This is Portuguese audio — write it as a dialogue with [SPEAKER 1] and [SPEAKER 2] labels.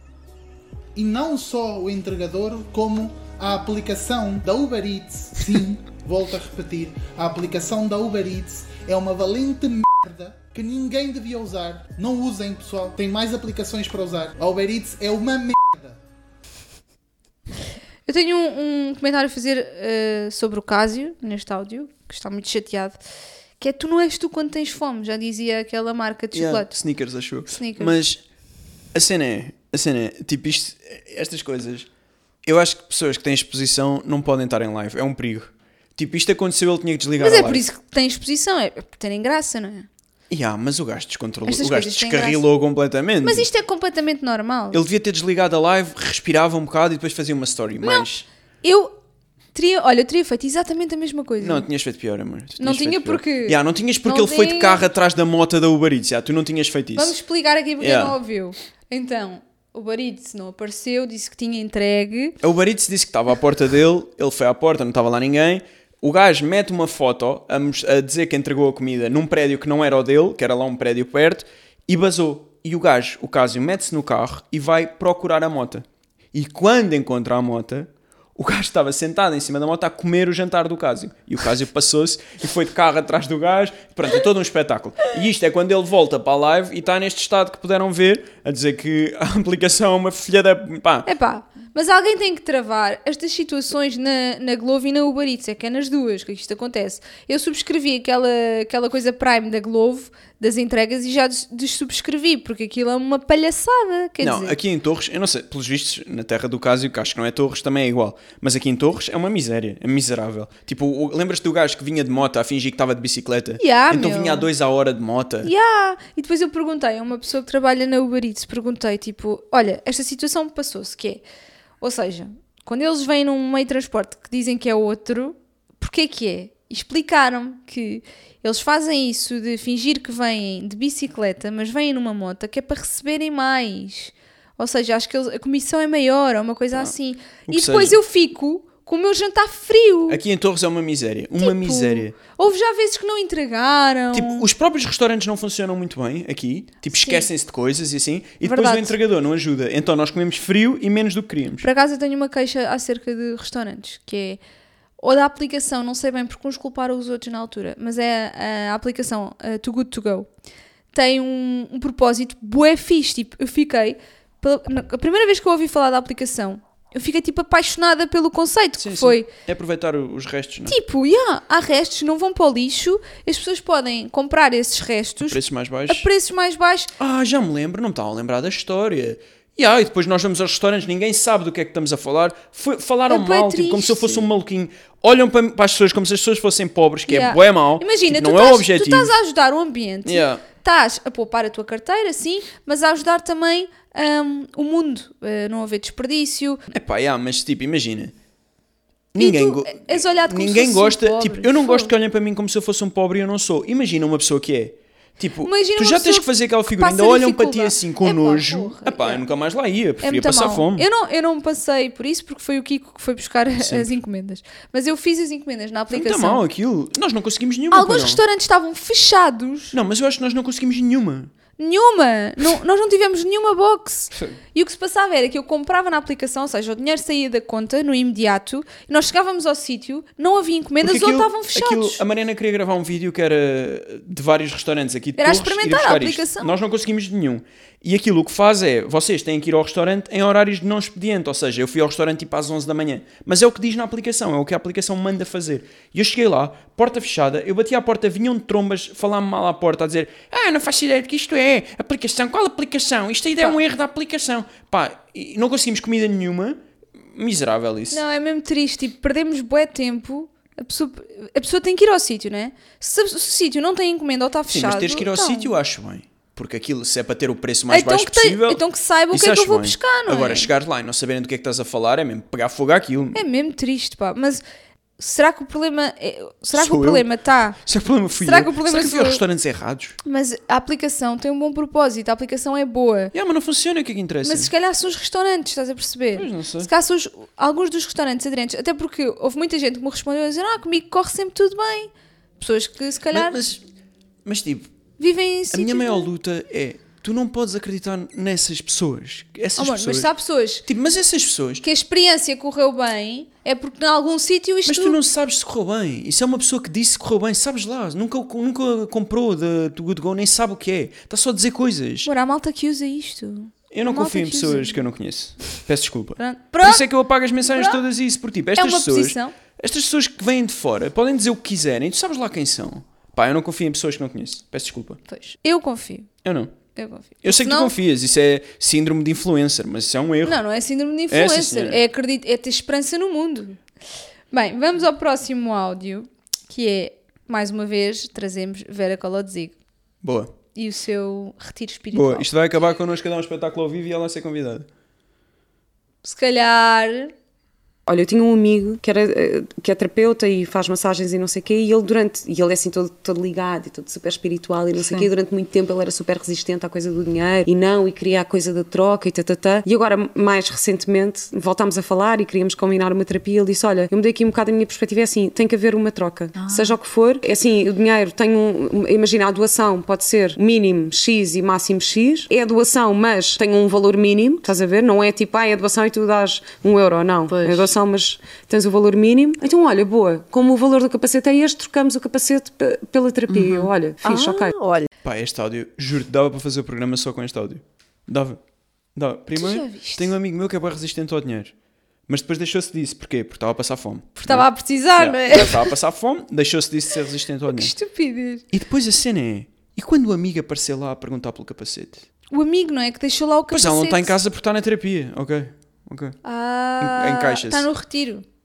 [SPEAKER 1] E não só o entregador, como a aplicação da Uber Eats. Sim, volto a repetir. A aplicação da Uber Eats é uma valente merda que ninguém devia usar. Não usem, pessoal. Tem mais aplicações para usar. A Uber Eats é uma merda.
[SPEAKER 2] Eu tenho um, um comentário a fazer eh, sobre o Cásio, neste áudio, que está muito chateado, que é tu não és tu quando tens fome, já dizia aquela marca de
[SPEAKER 3] Yeah,
[SPEAKER 2] chocolate.
[SPEAKER 3] sneakers, achou?
[SPEAKER 2] Sneakers.
[SPEAKER 3] Mas a cena é, a cena é, tipo, isto, estas coisas, eu acho que pessoas que têm exposição não podem estar em live, é um perigo. Tipo, isto aconteceu, ele tinha que desligar
[SPEAKER 2] Mas
[SPEAKER 3] a
[SPEAKER 2] é
[SPEAKER 3] live.
[SPEAKER 2] por isso que tens exposição, é por terem graça, não é?
[SPEAKER 3] Yeah, mas o gajo descontrolou,
[SPEAKER 2] Estas
[SPEAKER 3] o gajo
[SPEAKER 2] coisas têm
[SPEAKER 3] descarrilou completamente.
[SPEAKER 2] Mas isto é completamente normal.
[SPEAKER 3] Ele devia ter desligado a live, respirava um bocado e depois fazia uma story, mas...
[SPEAKER 2] Eu teria, olha, eu teria feito exatamente a mesma coisa.
[SPEAKER 3] Não, tinhas feito pior, amor. Tu
[SPEAKER 2] Não
[SPEAKER 3] tinhas feito
[SPEAKER 2] tinha
[SPEAKER 3] pior.
[SPEAKER 2] porque-
[SPEAKER 3] Yeah, não tinhas porque
[SPEAKER 2] Não
[SPEAKER 3] ele foi de
[SPEAKER 2] tinha.
[SPEAKER 3] carro atrás da moto da Uber Eats. Yeah, tu não tinhas feito isso.
[SPEAKER 2] Vamos explicar aqui porque
[SPEAKER 3] Yeah.
[SPEAKER 2] não ouviu. Então, o barito se não apareceu, disse que tinha entregue.
[SPEAKER 3] A Uber Eats disse que estava à porta dele, ele foi à porta, não estava lá ninguém. O gajo mete uma foto a, mos- a dizer que entregou a comida num prédio que não era o dele, que era lá um prédio perto, e basou. E o gajo, o Cásio, mete-se no carro e vai procurar a mota. E quando encontra a mota, o gajo estava sentado em cima da mota a comer o jantar do Cásio. E o Cásio passou-se e foi de carro atrás do gajo. Pronto, é todo um espetáculo. E isto é quando ele volta para a live e está neste estado que puderam ver, a dizer que a aplicação é uma filha da... Pá,
[SPEAKER 2] Epá, mas alguém tem que travar estas situações na, na Glovo e na Uber Eats, é que é nas duas que isto acontece. Eu subscrevi aquela, aquela coisa Prime da Glovo, das entregas, e já des- dessubscrevi, porque aquilo é uma palhaçada, quer
[SPEAKER 3] não,
[SPEAKER 2] dizer.
[SPEAKER 3] aqui em Torres, eu não sei, pelos vistos, na terra do Cásio, que acho que não é Torres, também é igual. Mas aqui em Torres é uma miséria, é miserável. Tipo, o- lembras-te do gajo que vinha de moto a fingir que estava de bicicleta?
[SPEAKER 2] Yeah,
[SPEAKER 3] então
[SPEAKER 2] meu.
[SPEAKER 3] vinha a dois à hora de moto.
[SPEAKER 2] Yeah. E depois eu perguntei a uma pessoa que trabalha na Uber Eats, perguntei tipo, olha, esta situação passou-se, que é, ou seja, quando eles vêm num meio de transporte que dizem que é outro, porquê que é? E Explicaram-me que eles fazem isso de fingir que vêm de bicicleta, mas vêm numa moto, que é para receberem mais. Ou seja, acho que eles- a comissão é maior ou uma coisa assim.
[SPEAKER 3] Ah. o
[SPEAKER 2] E
[SPEAKER 3] que
[SPEAKER 2] depois
[SPEAKER 3] seja.
[SPEAKER 2] eu fico com o meu jantar frio.
[SPEAKER 3] Aqui em Torres é uma miséria, uma
[SPEAKER 2] Tipo,
[SPEAKER 3] miséria.
[SPEAKER 2] Houve já vezes que não entregaram.
[SPEAKER 3] Tipo, os próprios restaurantes não funcionam muito bem aqui. Tipo, esquecem-se de coisas e assim. E depois
[SPEAKER 2] Verdade.
[SPEAKER 3] o entregador não ajuda. Então nós comemos frio e menos do que queríamos.
[SPEAKER 2] Por acaso eu tenho uma queixa acerca de restaurantes, que é ou da aplicação, não sei bem porque uns culparam os outros na altura, mas é a, a aplicação a Too Good To Go. Tem um, um propósito bué fixe, tipo, eu fiquei, pela- na- a primeira vez que eu ouvi falar da aplicação, eu fiquei tipo apaixonada pelo conceito,
[SPEAKER 3] Sim,
[SPEAKER 2] que
[SPEAKER 3] sim.
[SPEAKER 2] foi...
[SPEAKER 3] É aproveitar o- os restos, não? é?
[SPEAKER 2] Tipo, yeah, há restos, não vão para o lixo, as pessoas podem comprar esses restos
[SPEAKER 3] Preços mais
[SPEAKER 2] a
[SPEAKER 3] baixos.
[SPEAKER 2] preços mais baixos.
[SPEAKER 3] Ah, já me lembro, não me estava a lembrar da história. E aí, depois nós vamos aos restaurantes, ninguém sabe do que é que estamos a falar. Foi- falaram
[SPEAKER 2] É bué
[SPEAKER 3] mal, tipo, como se eu
[SPEAKER 2] triste.
[SPEAKER 3] fosse um maluquinho. Olham para, para as pessoas como se as pessoas fossem pobres, que
[SPEAKER 2] Yeah.
[SPEAKER 3] é bué mau.
[SPEAKER 2] Imagina,
[SPEAKER 3] tipo, não
[SPEAKER 2] tu,
[SPEAKER 3] é o
[SPEAKER 2] estás, tu
[SPEAKER 3] objetivo.
[SPEAKER 2] estás a ajudar o ambiente,
[SPEAKER 3] Yeah.
[SPEAKER 2] estás a poupar a tua carteira, sim, mas a ajudar também hum, o mundo, a não haver desperdício.
[SPEAKER 3] Epá, yeah, mas tipo, imagina. Ninguém,
[SPEAKER 2] tu
[SPEAKER 3] go-
[SPEAKER 2] és olhado como se
[SPEAKER 3] ninguém
[SPEAKER 2] fosse um
[SPEAKER 3] gosta.
[SPEAKER 2] pobre.
[SPEAKER 3] tipo, eu não gosto
[SPEAKER 2] Fogo.
[SPEAKER 3] que olhem para mim como se eu fosse um pobre e eu não sou. Imagina uma pessoa que é. Tipo,
[SPEAKER 2] Imagina
[SPEAKER 3] tu
[SPEAKER 2] uma
[SPEAKER 3] já
[SPEAKER 2] pessoa
[SPEAKER 3] tens que fazer aquela
[SPEAKER 2] que
[SPEAKER 3] figura,
[SPEAKER 2] passa
[SPEAKER 3] ainda olham para ti
[SPEAKER 2] dificuldade.
[SPEAKER 3] assim com
[SPEAKER 2] Epá,
[SPEAKER 3] nojo.
[SPEAKER 2] porra,
[SPEAKER 3] Epá,
[SPEAKER 2] yeah.
[SPEAKER 3] eu nunca mais lá ia,
[SPEAKER 2] É
[SPEAKER 3] preferia
[SPEAKER 2] muito
[SPEAKER 3] passar
[SPEAKER 2] mau.
[SPEAKER 3] fome.
[SPEAKER 2] Eu não, eu não passei por isso porque foi o Kiko que foi buscar as encomendas. Mas eu fiz as encomendas na
[SPEAKER 3] É muito
[SPEAKER 2] aplicação.
[SPEAKER 3] mal aquilo. Nós não conseguimos nenhuma.
[SPEAKER 2] Alguns
[SPEAKER 3] pois não.
[SPEAKER 2] restaurantes estavam fechados.
[SPEAKER 3] Não, mas eu acho que nós não conseguimos nenhuma.
[SPEAKER 2] Nenhuma! Não- nós não tivemos nenhuma box. E o que se passava era que eu comprava na aplicação, ou seja, o dinheiro saía da conta no imediato, e nós chegávamos ao sítio, não havia encomendas
[SPEAKER 3] Porque
[SPEAKER 2] ou estavam fechados.
[SPEAKER 3] aquilo- a Mariana queria gravar um vídeo que era de vários restaurantes aqui de
[SPEAKER 2] Era a
[SPEAKER 3] Torres, ir
[SPEAKER 2] experimentar a
[SPEAKER 3] buscar
[SPEAKER 2] aplicação.
[SPEAKER 3] Isto. Nós não conseguimos nenhum. E aquilo o que faz é, vocês têm que ir ao restaurante em horários de não expediente, ou seja, eu fui ao restaurante tipo às 11 da manhã. Mas é o que diz na aplicação, é o que a aplicação manda fazer. E eu cheguei lá, porta fechada, eu bati à porta, vinham de trombas falar-me mal à porta, a dizer, ah, eu não faço ideia do que isto é, aplicação, qual aplicação? Isto ainda é um erro da aplicação. Pá, e não conseguimos comida nenhuma, miserável isso.
[SPEAKER 2] Não, é mesmo triste. Tipo, perdemos bué tempo. A pessoa, a pessoa tem que ir ao sítio, né? Se, se o sítio não tem encomenda ou está
[SPEAKER 3] Sim,
[SPEAKER 2] fechado.
[SPEAKER 3] mas teres que ir ao
[SPEAKER 2] então-
[SPEAKER 3] sítio, acho bem. Porque aquilo, se é para ter o preço mais
[SPEAKER 2] Então
[SPEAKER 3] baixo
[SPEAKER 2] que te-
[SPEAKER 3] possível.
[SPEAKER 2] então que saiba o
[SPEAKER 3] isso
[SPEAKER 2] que é que eu
[SPEAKER 3] acho
[SPEAKER 2] vou
[SPEAKER 3] bem.
[SPEAKER 2] buscar, não é?
[SPEAKER 3] Agora, chegar lá e não saberem do que é que estás a falar é mesmo pegar fogo àquilo.
[SPEAKER 2] É mesmo triste, pá. Mas será que o problema. é- será que
[SPEAKER 3] Sou
[SPEAKER 2] o
[SPEAKER 3] eu?
[SPEAKER 2] problema está.
[SPEAKER 3] Será que o problema fui
[SPEAKER 2] Será
[SPEAKER 3] eu?
[SPEAKER 2] que o problema
[SPEAKER 3] Será que fui
[SPEAKER 2] sou
[SPEAKER 3] aos
[SPEAKER 2] eu?
[SPEAKER 3] restaurantes errados?
[SPEAKER 2] Mas a aplicação tem um bom propósito, a aplicação é boa.
[SPEAKER 3] Yeah, mas não funciona, o que é que interessa?
[SPEAKER 2] Mas se calhar são os restaurantes, estás a perceber?
[SPEAKER 3] Pois, não sei.
[SPEAKER 2] Se calhar são os- alguns dos restaurantes aderentes. Até porque houve muita gente que me respondeu a dizer: Ah, comigo corre sempre tudo bem. Pessoas que se calhar tipo-
[SPEAKER 3] Mas- mas, mas, tipo,
[SPEAKER 2] vivem em
[SPEAKER 3] a minha
[SPEAKER 2] sítios-
[SPEAKER 3] maior luta é tu não podes acreditar nessas pessoas. Essas
[SPEAKER 2] Oh, amor, mas
[SPEAKER 3] pessoas.
[SPEAKER 2] se há pessoas
[SPEAKER 3] Tipo, mas essas pessoas.
[SPEAKER 2] que a experiência correu bem é porque em algum sítio isto
[SPEAKER 3] Mas tu não sabes se correu bem. Isso é uma pessoa que disse que correu bem. Sabes lá, nunca, nunca comprou da do Good Go, nem sabe o que é. Está só a dizer coisas.
[SPEAKER 2] Amor, há malta que usa isto.
[SPEAKER 3] Eu não
[SPEAKER 2] Malta
[SPEAKER 3] confio em
[SPEAKER 2] que
[SPEAKER 3] pessoas
[SPEAKER 2] usa.
[SPEAKER 3] que eu não conheço. Peço desculpa.
[SPEAKER 2] Pronto.
[SPEAKER 3] Por
[SPEAKER 2] Pronto.
[SPEAKER 3] isso é que eu apago as mensagens
[SPEAKER 2] Pronto.
[SPEAKER 3] todas e isso por tipo.
[SPEAKER 2] É
[SPEAKER 3] Estas
[SPEAKER 2] uma
[SPEAKER 3] pessoas,
[SPEAKER 2] posição.
[SPEAKER 3] estas pessoas que vêm de fora podem dizer o que quiserem, tu sabes lá quem são. Pá, eu não confio em pessoas que não conheço. Peço desculpa.
[SPEAKER 2] Pois. Eu confio.
[SPEAKER 3] Eu não.
[SPEAKER 2] Eu confio.
[SPEAKER 3] Eu sei que tu
[SPEAKER 2] Senão-
[SPEAKER 3] confias, isso é síndrome de influencer, mas isso é um erro.
[SPEAKER 2] Não, não é síndrome de
[SPEAKER 3] sim,
[SPEAKER 2] influencer.
[SPEAKER 3] senhora.
[SPEAKER 2] É, acredito, é ter esperança no mundo. Bem, vamos ao próximo áudio, que é, mais uma vez, trazemos Vera Kolodzig
[SPEAKER 3] Boa.
[SPEAKER 2] e o seu retiro espiritual.
[SPEAKER 3] Boa. Isto vai acabar connosco a dar um espetáculo ao vivo e ela a ser convidada.
[SPEAKER 2] Se calhar...
[SPEAKER 4] Olha, eu tinha um amigo que, era, eh, que é terapeuta e faz massagens e não sei o quê, e ele durante, e ele é assim todo, todo ligado e todo super espiritual e não sei o quê, e durante muito tempo ele era super resistente à coisa do dinheiro e não, e queria a coisa da troca e tatatá. E agora, mais recentemente, voltámos a falar e queríamos combinar uma terapia, ele disse, olha, eu mudei aqui um bocado a minha perspectiva, é assim, tem que haver uma troca, seja o que for, é assim, o dinheiro tem um, um- imagina, a doação pode ser mínimo X e máximo X, é a doação, mas tem um valor mínimo, estás a ver, não é tipo, ah, é a doação e tu dás um euro, não,
[SPEAKER 5] Pois.
[SPEAKER 4] é a doação ação, mas tens o valor mínimo. Então, olha, boa, como o valor do capacete é este, trocamos o capacete pe- pela terapia. Eu, Olha, fixe, ok.
[SPEAKER 5] Olha,
[SPEAKER 3] Pá, este áudio, juro-te, dava para fazer o programa só com este áudio. Dava. Dava. Primeiro,
[SPEAKER 2] viste?
[SPEAKER 3] tenho um amigo meu que é bem resistente ao dinheiro. Mas depois deixou-se disso. Porquê? Porque estava a passar fome.
[SPEAKER 2] Porque estava a precisar, não
[SPEAKER 3] Yeah.
[SPEAKER 2] é?
[SPEAKER 3] Estava a passar fome, deixou-se disso de ser resistente ao
[SPEAKER 2] Que
[SPEAKER 3] dinheiro.
[SPEAKER 2] estupidez.
[SPEAKER 3] E depois a cena é... E quando o amigo aparecer lá a perguntar pelo capacete?
[SPEAKER 2] O amigo, não é? Que deixou lá o
[SPEAKER 3] Pois
[SPEAKER 2] capacete.
[SPEAKER 3] ela não está em casa porque está na terapia. Ok, ok.
[SPEAKER 2] Ah,
[SPEAKER 3] Encaixa-se.
[SPEAKER 2] Está no retiro.